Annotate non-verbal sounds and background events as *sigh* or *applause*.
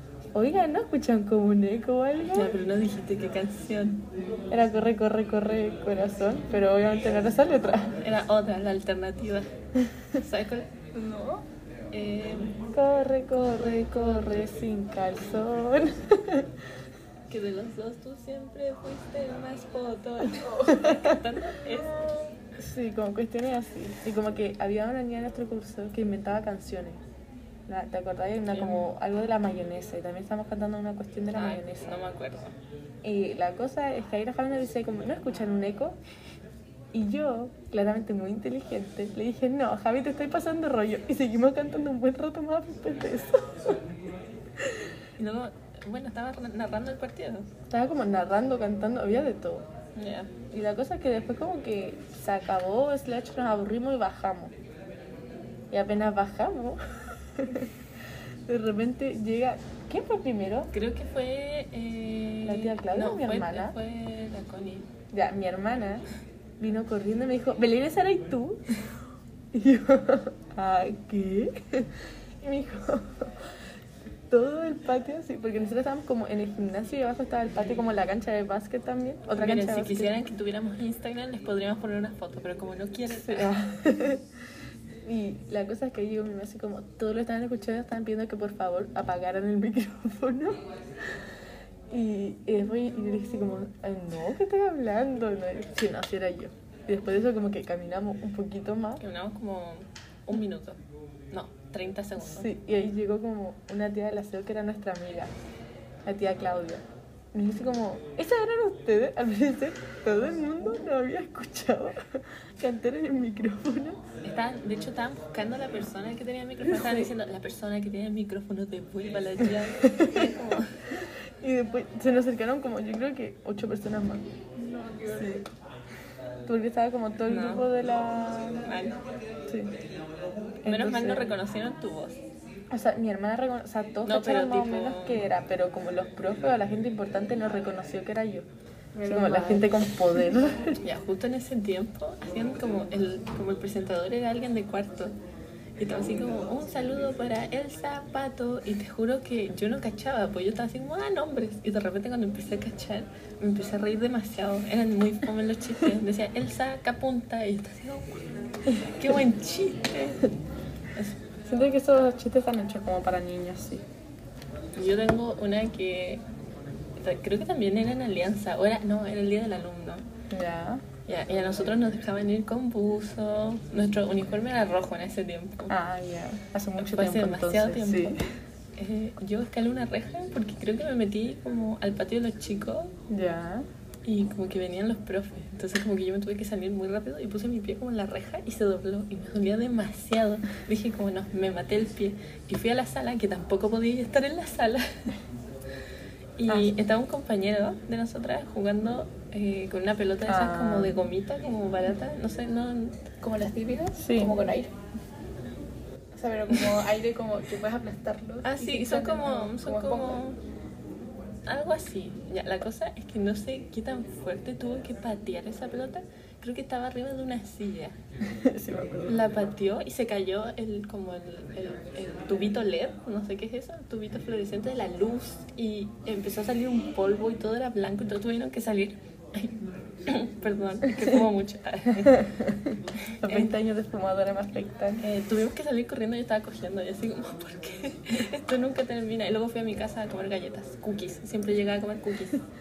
oigan, ¿no escuchan como un eco o algo? No, pero no dijiste qué canción. Era corre, corre, corre, corazón, pero obviamente no era esa letra. Era otra, la alternativa. ¿Sabes cuál? Eh, No. Corre, corre, corre sin calzón. que de los dos tú siempre fuiste el más potón. Cantando es- Sí, como cuestiones así. Y como que había una niña en nuestro curso que inventaba canciones. La- ¿Te acordás? Hay Una, como algo de la mayonesa. Y también estamos cantando una cuestión de la Ay, mayonesa. No me acuerdo. Y la cosa es que ahí la Javi nos dice, como, ¿no escuchan un eco? Y yo, claramente muy inteligente, le dije, no, Javi, te estoy pasando rollo. Y seguimos cantando un buen rato más después de eso. Y luego, bueno, estaba ra- narrando el partido. Estaba como narrando, cantando, había de todo. Ya. Y la cosa es que después como que se acabó Slash, nos aburrimos y bajamos. Y apenas bajamos, *laughs* de repente llega... ¿Quién fue primero? Creo que fue. eh, ¿La tía Claudia o mi fue- hermana? Fue la Connie. Ya, mi hermana vino corriendo y me dijo, Belén, ¿esa eres tú? *laughs* Y yo, ¿a qué? *laughs* Y me dijo, *laughs* todo el patio así, porque nosotros estábamos como en el gimnasio y abajo estaba el patio como la cancha de básquet también. Otra Miren, cancha de si básquet. quisieran que tuviéramos Instagram, les podríamos poner una foto, pero como no quieren. ah, *laughs* Y la cosa es que yo me hace como, todos lo estaban escuchando, estaban pidiendo que por favor apagaran el *laughs* micrófono. Y, y después y yo le dije así como, "Ay, no, ¿qué estás hablando? No, y- sí, no, así era yo. Y después de eso como que caminamos un poquito más. Caminamos como un minuto. No, 30 segundos. Sí, y ahí llegó como una tía del aseo que era nuestra amiga, la tía Claudia. Y me dice como, ¿esas eran ustedes? *laughs* Al parecer todo el mundo no había escuchado *laughs* cantar en el micrófono. Estaban- de hecho, estaban buscando a la persona *laughs* que tenía el micrófono. Estaban diciendo, la persona que tiene el micrófono, devuélvala ya. Y es como, Y después se nos acercaron como, yo creo que ocho personas más. Sí. Porque estaba como todo el No. grupo de la... Mal. Sí. Menos mal no Entonces- reconocieron tu voz. O sea, mi hermana reconoció, o sea, todos No, cacharon pero más tipo- o menos que era, pero como los profes o la gente importante no reconoció que era yo. Así Menos como la mal. gente con poder. *laughs* Ya, justo en ese tiempo, hacían como el, como el presentador era alguien de cuarto. Y estaba así como, un saludo para el zapato. Y te juro que yo no cachaba, pues yo estaba así como, ah, nombres. Y de repente cuando empecé a cachar, me empecé a reír demasiado. Eran muy fome los chistes. Decía, el sacapunta. Y yo estaba así como, "Guau, qué buen chiste. Eso. Siento que esos chistes han hecho como para niños, sí. Yo tengo una que ta- creo que también era en Alianza, o era, no, era el día del alumno. Ya. Ya, y a nosotros nos dejaban ir con buzo, nuestro uniforme era rojo en ese tiempo. Ah, ya. Hace mucho Fue hace tiempo demasiado entonces. tiempo. Sí. Eh, yo escalé una reja porque creo que me metí como al patio de los chicos Ya. y como que venían los profes. Entonces como que yo me tuve que salir muy rápido y puse mi pie como en la reja y se dobló y me dolía demasiado. Dije como no, me maté el pie. Y fui a la sala, que tampoco podía estar en la sala. *laughs* Y Ah. estaba un compañero de nosotras jugando eh, con una pelota de esas Ah. como de gomita, como barata, no sé, no... Como las típicas, Sí. como con aire. O sea, pero como aire como que puedes aplastarlo. Ah, sí, son como... Son como algo así. Ya, la cosa es que no sé qué tan fuerte tuvo que patear esa pelota. Creo que estaba arriba de una silla. *laughs* sí, me acuerdo. La pateó y se cayó el, como el, el- el tubito LED, no sé qué es eso, el tubito fluorescente de la luz y empezó a salir un polvo y todo era blanco, entonces tuvieron que salir. *coughs* Perdón, que como *laughs* mucho. Los 20 años de fumadora me afectan. Eh, tuvimos que salir corriendo, yo estaba cogiendo y así como, *laughs* ¿por qué? Esto nunca termina. Y luego fui a mi casa a comer galletas, cookies, siempre llegaba a comer cookies.